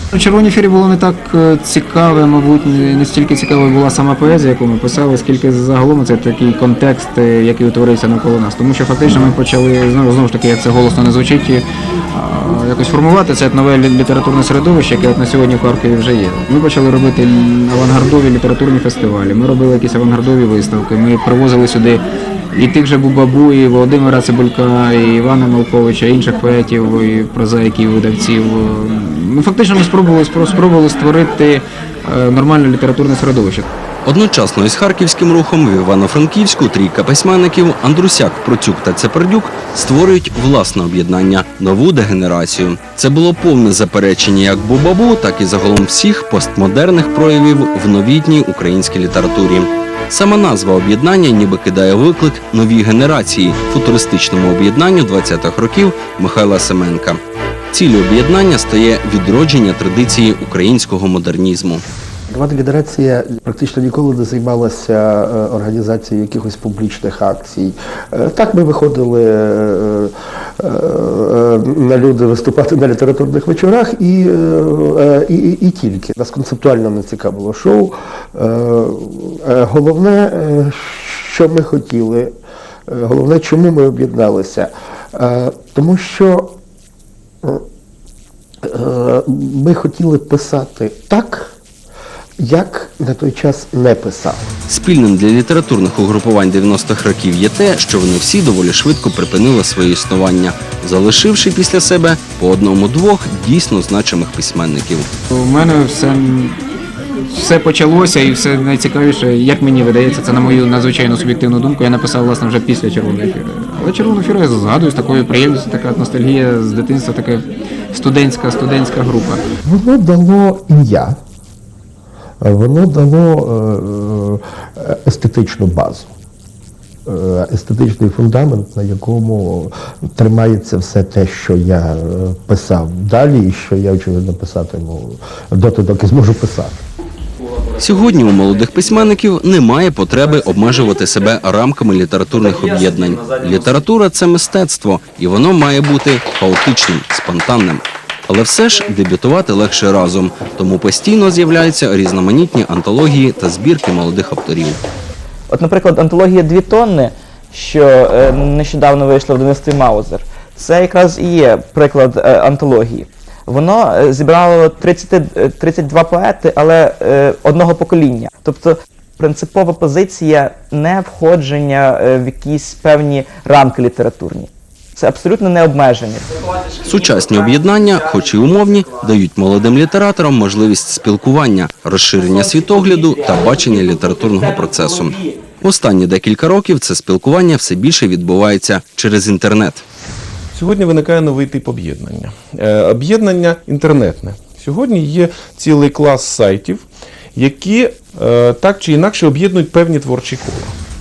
У червоній фірі було не так е, цікаве, мабуть, не стільки цікавою була сама поезія, яку ми писали, скільки загалом це такий контекст, е, який утворився навколо нас. Тому що фактично ми почали знову знову ж таки, як це голосно не звучить, і, якось формувати це нове літературне середовище, яке от на сьогодні в Харкові вже є. Ми почали робити авангардові літературні фестивалі. Ми робили якісь авангардові виставки. Ми привозили сюди. І тих же Бубабу, і Володимира Цибулька, і Івана Малковича, і інших поетів, і прозаїків, видавців. Ну, фактично ми спробували, спробували створити е, нормальне літературне середовище. Одночасно із харківським рухом в Івано-Франківську трійка письменників Андрусяк, Процюк та Цепердюк створюють власне об'єднання нову дегенерацію. Це було повне заперечення як Бубабу, так і загалом всіх постмодерних проявів в новітній українській літературі. Сама назва об'єднання ніби кидає виклик новій генерації футуристичному об'єднанню 20-х років Михайла Семенка. Ціллю об'єднання стає відродження традиції українського модернізму. Нова лідерація практично ніколи не займалася е, організацією якихось публічних акцій. Е, Так ми виходили е, на люди виступати на літературних вечорах і, е, е, і, і, і тільки. Нас концептуально не цікавило шоу. Е, е, Головне, е, що ми хотіли, е, головне, чому ми об'єдналися. Е, Тому що е, ми хотіли писати так, як на той час не писав. Спільним для літературних угрупувань 90-х років є те, що вони всі доволі швидко припинили своє існування, залишивши після себе по одному-двох дійсно значимих письменників. У мене все, все почалося і все найцікавіше, як мені видається, це на мою надзвичайно суб'єктивну думку. Я написав власне вже після червоної фіри. Але червону фіру я згадую з такою приємністю, така ностальгія з дитинства, така студентська, студентська група. Воно дало ім'я, воно дало е, е, естетичну базу, е, естетичний фундамент, на якому тримається все те, що я е, писав далі, і що я, очевидно, писатиму доти, доки зможу писати. Сьогодні у молодих письменників немає потреби обмежувати себе рамками літературних об'єднань. Література це мистецтво, і воно має бути хаотичним, спонтанним. Але все ж дебютувати легше разом, тому постійно з'являються різноманітні антології та збірки молодих авторів. От, наприклад, антологія Дві тонни, що е, нещодавно вийшла в Денисті Маузер, це якраз і є приклад е, антології. Воно е, зібрало 30, е, 32 поети, але одного покоління. Тобто принципова позиція не входження в якісь певні рамки літературні. Це абсолютно не обмеження. Сучасні об'єднання, хоч і умовні, дають молодим літераторам можливість спілкування, розширення світогляду та бачення літературного процесу. Останні декілька років це спілкування все більше відбувається через інтернет. Сьогодні виникає новий тип об'єднання. Е, Об'єднання інтернетне. Сьогодні є цілий клас сайтів, які е, так чи інакше об'єднують певні творчі кола.